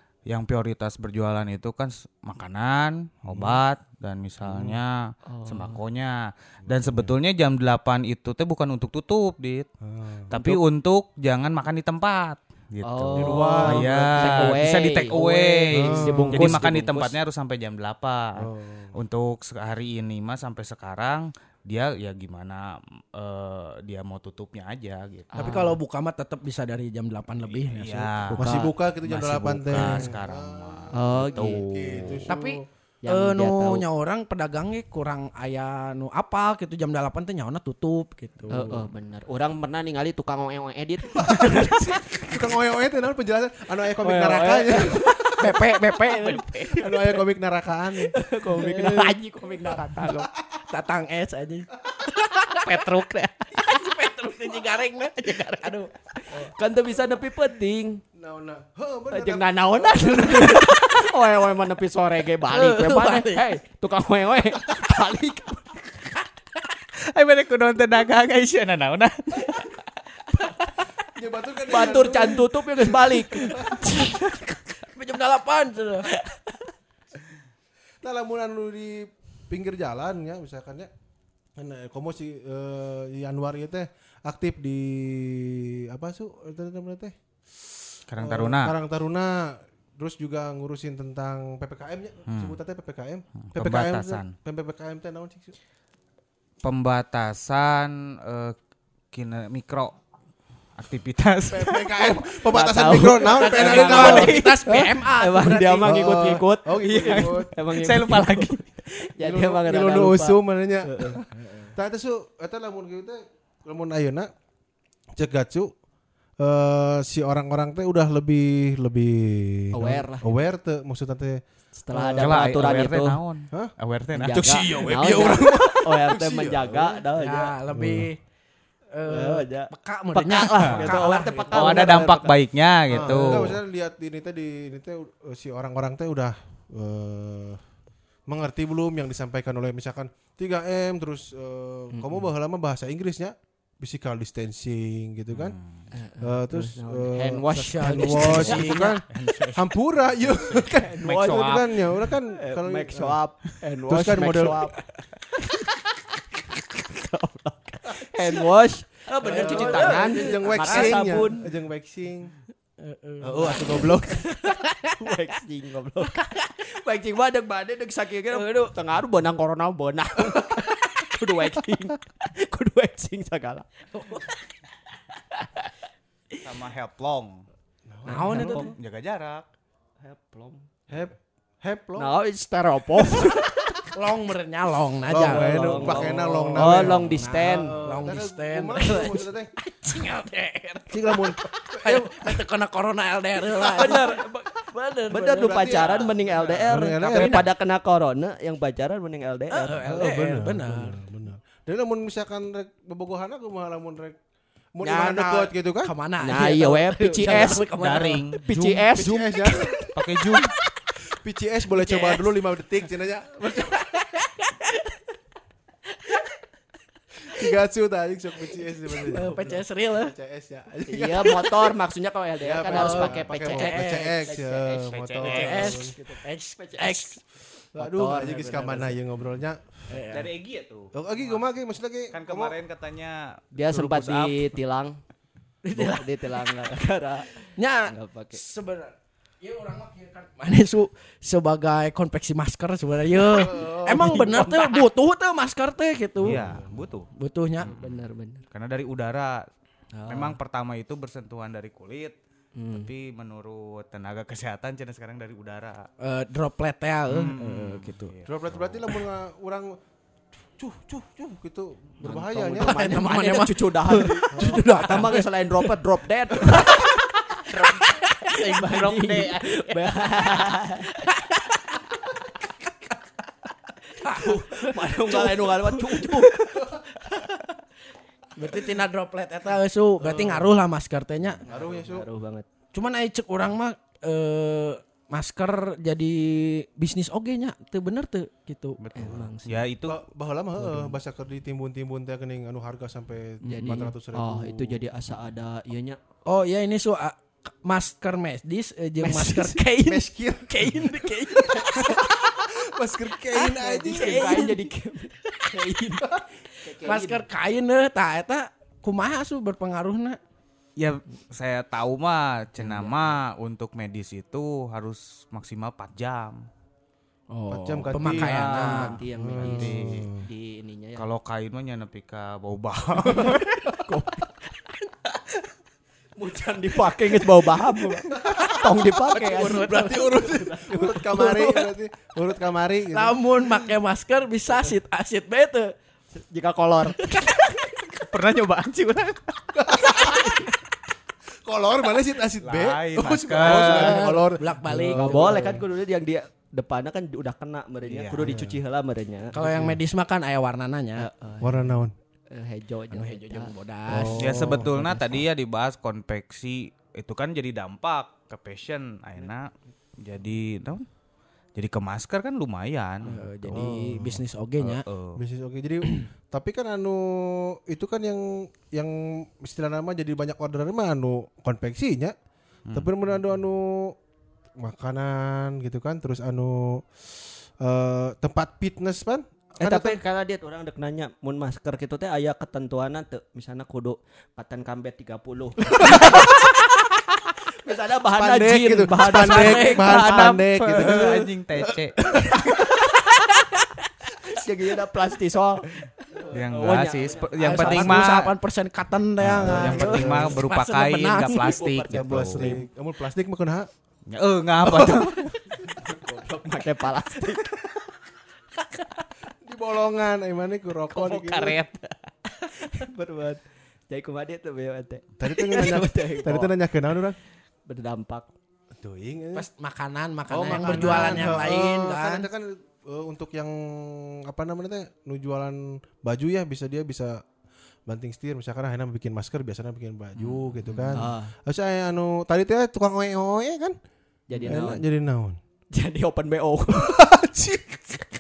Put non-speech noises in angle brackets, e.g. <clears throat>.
yang prioritas berjualan itu kan makanan, obat dan misalnya sembakonya. Dan sebetulnya jam 8 itu teh bukan untuk tutup, Dit. Tapi untuk, jangan makan di tempat gitu. Oh, Di luar. Take away. bisa di take away. Oh. Dibungkus, Jadi makan di dibungkus. tempatnya harus sampai jam 8. Oh. Untuk hari ini mah sampai sekarang dia ya gimana eh, dia mau tutupnya aja gitu. Tapi kalau buka mah tetap bisa dari jam 8 lebih ya. sih. Iya. Masih buka gitu jam Masih 8 teh. buka sekarang mah. Oh, Tuh. Gitu, Su. Tapi Yang eh, dia nu tahu. nya orang pedagangnya kurang aya nu apa gitu jam 8 teh nyaona tutup gitu. Oh, oh, bener. Orang pernah ningali tukang oe edit. <laughs> Tukang oe-oe teh naon penjelasan anu aya komik neraka nya. <laughs> BP BP Anu aya komik nerakaan. <laughs> komik haji komik neraka. tatang es aja. <laughs> Petruk deh. <laughs> Petruk di gareng mah. Aduh. Kan tuh bisa nepi penting. Naonna. Heuh bener. Jeung nanaonan. Oe oe mah nepi sore ge balik we balik. Hei, tukang oe oe balik. Ay bener kudu nonton dagang guys ya naon Ya batur kan. Batur can tutup ya geus balik. Sampai jam 8 sudah. Nah, lamun anu di pinggir jalan ya misalkan ya. Kan eh, komo si eh, Januar ieu teh aktif di apa su itu namanya teh? Karang Taruna. Karang Taruna. Terus juga ngurusin tentang PPKM nya, sebutan teh PPKM. PPKM Pembatasan. PPKM teh naon sih? Pembatasan eh, kina mikro aktivitas. PPKM <laughs> pembatasan mikro naon PNL. Aktivitas PMA. Emang dia mah ngikut-ngikut. Oh, ngikut-ngikut. <laughs> Emang Saya lupa lagi. <laughs> Jadi emang ngilu lupa. usum mananya. Tah eta su eta lamun kieu teh lamun ayeuna cek gacu eh si orang-orang teh udah lebih lebih Aware lah. Aware teh maksudnya teh Setelah ada Kala peraturan aware teh itu. naon? Hah? Aware teh naon? menjaga. Cuk sih, ya, we, Naon, bieu ja. urang. Oh, RT menjaga dah aja. Ya, lebih eh Oh, aja. peka Peka modenya. lah, Peka gitu. lah, gitu. peka. Oh ada dampak baiknya Ah, gitu. enggak, maksudnya lihat ini teh di ini teh eh, si orang-orang teh udah eh, mengerti belum yang disampaikan oleh misalkan 3M terus eh, kamu baheula mah bahasa Inggrisnya physical distancing gitu kan. Eh, terus eh, Hand wash. hand wash gitu kan. Hampura <laughs> yuk kan. Make itu up. kan ya udah kan kalau make show up hand Terus wash kan make model-. <laughs> hand wash ah bener cuci tangan jeung pakai waxing ya. sabun Jeung waxing. Oh, atuh goblok. <laughs> waxing goblok <laughs> waxing mah deuk bade deuk sakieu ge tengah benang corona benang <laughs> kudu waxing kudu waxing segala Sama help long. Naon itu? Jaga jarak. Heplong. Hep hep lo. Now it's styrofoam. Long merenya long Oh, aja. long, nu pakena long Oh, long distance. Long Tadi distance. Cing LDR. Cing lamun Ayo, nanti kena corona LDR lah. Bener. Bener, Bener lu pacaran mending LDR, daripada kena corona yang pacaran mending LDR. Eh, Oh, LDR, bener, bener. bener, bener. Dan lamun misalkan rek aku mah lamun rek mau Ya, di mana nah, deket gitu kan? Ke mana? Nah, iya we <laughs> PCS daring PCS PCS ya. <laughs> pakai zoom PCS boleh coba dulu 5 detik cenanya. Tiga su tadi sok PCS Eh, sebenarnya. PCS real ya. PCS ya. Iya motor maksudnya kalau LDR kan Ya, harus oh, pakai PCS. PCX ya, motor. PCS, X, X. Aduh, Motor, aja geus ka mana ya ngobrolnya. dari Egi ya tuh Oh, lagi gua mah ge maksudnya ge kan kemarin katanya Dia sempat ditilang. Ditilang. Ditilang gara-gara Nya sebenarnya ya orang mah kan. Mana su sebagai konveksi masker sebenarnya. Emang bener tuh butuh tuh masker teh gitu. Iya butuh. Butuhnya. Benar-benar. karena dari udara memang pertama itu bersentuhan dari kulit tapi menurut tenaga kesehatan cina sekarang dari udara. Eh, droplet ya eh, eh, gitu. Droplet berarti lamun nga- urang cuh cuh cuh gitu. Berbahayanya. Mana- mana- Mana cucu dahan. <laughs> Cucu dahan. Tambah selain droplet drop dead. <laughs> deh Mana unggal lain unggal mah cucu. berarti tina droplet eta su. Berarti ngaruh lah masker teh nya. Ngaruh ya, Su. Ngaruh banget. cuman aya cek orang mah eh masker jadi bisnis oge nya. Teu bener teu gitu. Betul. Emang sih. ya itu. Ba- Baheula mah heeh, basa keur ditimbun-timbun teh geuning anu harga sampai Jadi 400 ribu. oh itu jadi asa ada ianya oh ya ini su masker medis eh, jeung masker kain <laughs> Masker kain kain masker kain aja. kain jadi kain. masker kain eh tah eta kumaha su berpengaruhna? Ya saya tahu mah cenama untuk medis itu harus maksimal 4 jam. Oh jam ganti. pemakaianna Ganti yang medis di ininya ya. kalau kain mah nepi ka bau bau Mucan dipakai geus bau baham. Tong dipakai. Berarti urut urut kamari berarti urut kamari gitu. lamun make masker bisa asid asid bete Jika kolor. pernah nyobaan sih orang Kolor mana sih asid B? Oh, masker. oh, kolor. bolak balik Enggak boleh kan kudu yang dia depannya kan udah kena merenya. Iya. Kudu dicuci heula merenya. kalau yang medis mah kan aya warnanya nya Warna naon? Eh, hejo anu hejo jeung bodas ya sebetulnya tadi ya dibahas konveksi. Itu kan jadi dampak ke fashion akhirnya jadi naon? jadi ke masker kan lumayan. Eh, jadi bisnis oge nya. Heeh. Bisnis oke. Jadi <clears throat> tapi kan anu itu kan yang yang istilah nama jadi banyak orderan mah anu konveksinya. Tapi mun anu anu makanan gitu kan terus anu eh tempat fitness kan Eh Kan tapi karena dia orang dek nanya mun masker gitu teh aya ketentuanan teu misalnya kudu katan kambet 30. <laughs> misalnya bahan Spandek jin, gitu, bahan spandek, bahan bahan spandek gitu kan. <laughs> anjing TC <laughs> jadi ada plastisol. yang Oh, enggak nya- sih yang penting mah 88% cotton teh yang penting mah berupa kain enggak plastik Ya gitu. plastik. Kamu plastik mah kunaha? Ya, eh ngapa tuh pakai plastik. Bolongan ai mana ku rokok di karet <laughs> Berbuat. Jadi kumaha teh beo teh Tadi tuh nanya <laughs> tadi tuh nanya ke naon urang? berdampak. Teuing. pas makanan makanan Oh, yang makanan. berjualan yang Heeh, lain kan itu kan eh, untuk yang apa namanya teh nu jualan baju ya bisa dia bisa banting setir misalkan akhirnya bikin masker biasanya bikin baju gitu kan. Ah, Terus aya anu tadi teh tukang oe-oe kan. jadi naon? jadi naon? <laughs> Jadi open BO.